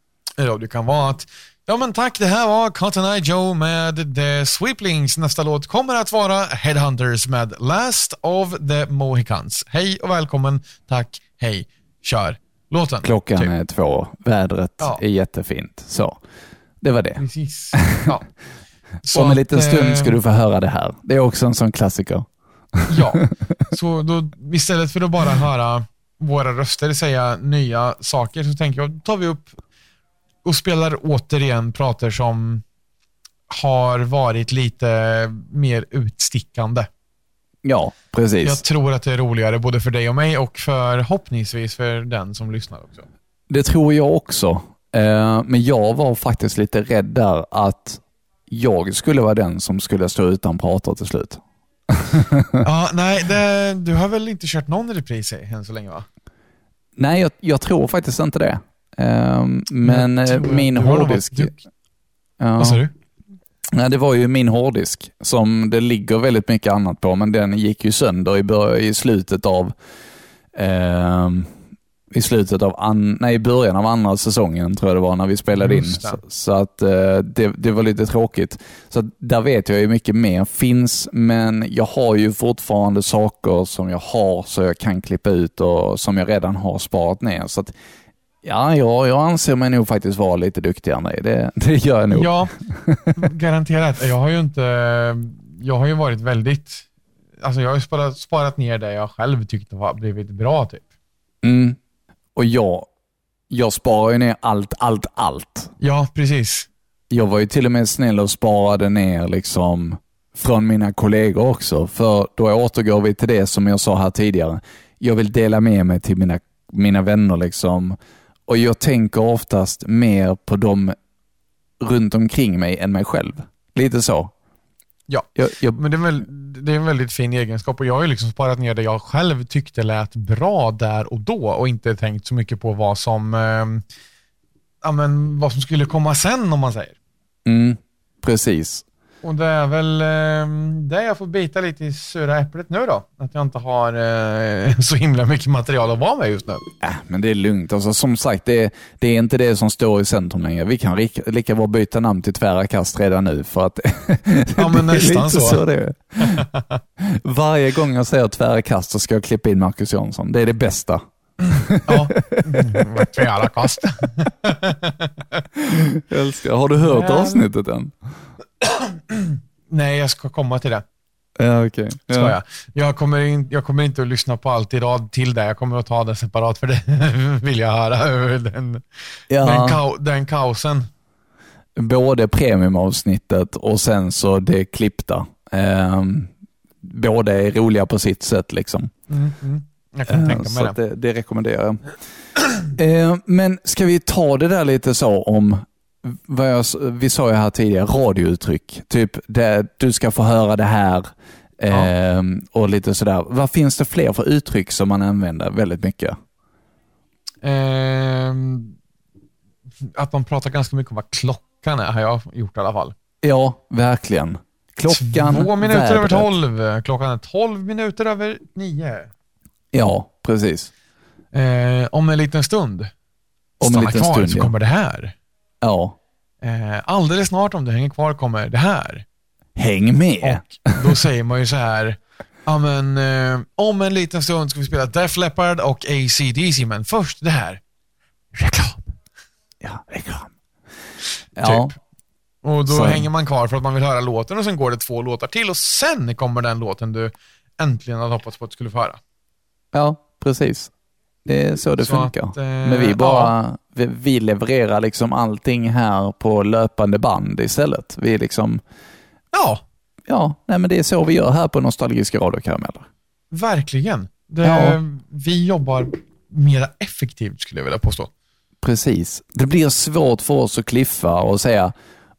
radio kan vara att Ja men tack, det här var Cotton Eye Joe med The Sweeplings. Nästa låt kommer att vara Headhunters med Last of the Mohicans. Hej och välkommen, tack, hej, kör låten. Klockan Typ. är två, vädret Ja. är jättefint. Så, det var det. Precis. Ja. Om en liten stund eh, ska du få höra det här. Det är också en sån klassiker. Ja, så då, istället för att bara höra våra röster säga nya saker så tänker jag, tar vi upp och spelar återigen prater som har varit lite mer utstickande. Ja, precis. Jag tror att det är roligare både för dig och mig och förhoppningsvis för den som lyssnar också. Det tror jag också. Eh, Men jag var faktiskt lite rädd där att jag skulle vara den som skulle stå utan pratar till slut. ja, nej, det, du har väl inte kört någon repris än så länge va? Nej, jag, jag tror faktiskt inte det. Ehm, men Jag eh, min du hårddisk... dukt- Ja. Vad sa du? Nej, det var ju min hårddisk som det ligger väldigt mycket annat på, men den gick ju sönder i, bör- i slutet av ehm, i slutet av, an, nej, i början av andra säsongen tror jag det var när vi spelade in. Så, så att eh, det, det var lite tråkigt. Så att där vet jag ju mycket mer finns, men jag har ju fortfarande saker som jag har så jag kan klippa ut och som jag redan har sparat ner. Så att, ja, jag, jag anser mig nog faktiskt vara lite duktigare än dig. Det, det gör jag nog. Ja, garanterat. Jag har ju inte, jag har ju varit väldigt, alltså jag har ju sparat, sparat ner det jag själv tyckte har blivit bra typ. Mm. Och jag, jag sparar ju ner allt, allt, allt. Ja, precis. Jag var ju till och med snäll och sparade ner liksom från mina kollegor också. För då återgår vi till det som jag sa här tidigare. Jag vill dela med mig till mina, mina vänner liksom. Och jag tänker oftast mer på dem runt omkring mig än mig själv. Lite så. Ja, Jag, jag, men det är, väl, det är en väldigt fin egenskap och jag har ju liksom sparat ner det jag själv tyckte lät bra där och då och inte tänkt så mycket på vad som, eh, ja, men vad som skulle komma sen om man säger. mm, precis. Och det är väl eh, det jag får bita lite i sura äpplet nu då. Att jag inte har eh, så himla mycket material att vara med just nu. Äh, men det är lugnt. Alltså, som sagt, det, det är inte det som står i centrum längre. Vi kan lika, lika bra byta namn till Tvära kast redan nu. För att Ja, men nästan lite så. det är. Varje gång jag säger Tvära kast så ska jag klippa in Marcus Jansson. Det är det bästa. Ja, mm, tvära kast. Älskar. Har du hört avsnittet än? Nej, jag ska komma till det. Ja. Ska Ja. jag. Jag, kommer in, jag kommer inte att lyssna på allt i rad till det. Jag kommer att ta det separat för det vill jag höra. Den, Ja. den, kao, den kaosen. Både premiumavsnittet och sen så det klippta. Ehm, båda är roliga på sitt sätt. liksom. Mm, mm. Jag kan Eh, tänka mig det. det. Det rekommenderar jag. Eh, Men ska vi ta det där lite så om, vad jag, vi sa ju här tidigare, radiouttryck. Typ, det, du ska få höra det här eh, och lite sådär. Vad finns det fler för uttryck som man använder väldigt mycket? Ehm, att man pratar ganska mycket om vad klockan är, har jag gjort i alla fall. Ja, verkligen. Klockan, Två minuter över vädret. tolv. Klockan är tolv minuter över nio. Ja, precis. Eh, om en liten stund. Om en Stanna liten kvar stund, så ja. kommer det här. Ja, Eh, alldeles snart om du hänger kvar kommer det här. häng med. Och då säger man ju så här, ja men eh, om en liten stund ska vi spela Def Leppard och AC/DC men först det här. Reklam. Ja, reklam. Ja, Typ. Och då Så- hänger man kvar för att man vill höra låten och sen går det två låtar till och sen kommer den låten du äntligen hade hoppats på att du skulle få höra. ja, precis. Det är så det Så funkar. att, eh, Men vi bara, vi, vi levererar liksom allting här på löpande band istället. Vi är liksom, Ja, ja, nej men det är så vi gör här på Nostalgiska radiokarameller. verkligen. Det, Ja. Vi jobbar mera effektivt skulle jag vilja påstå. Precis. Det blir svårt för oss att kliffa och säga,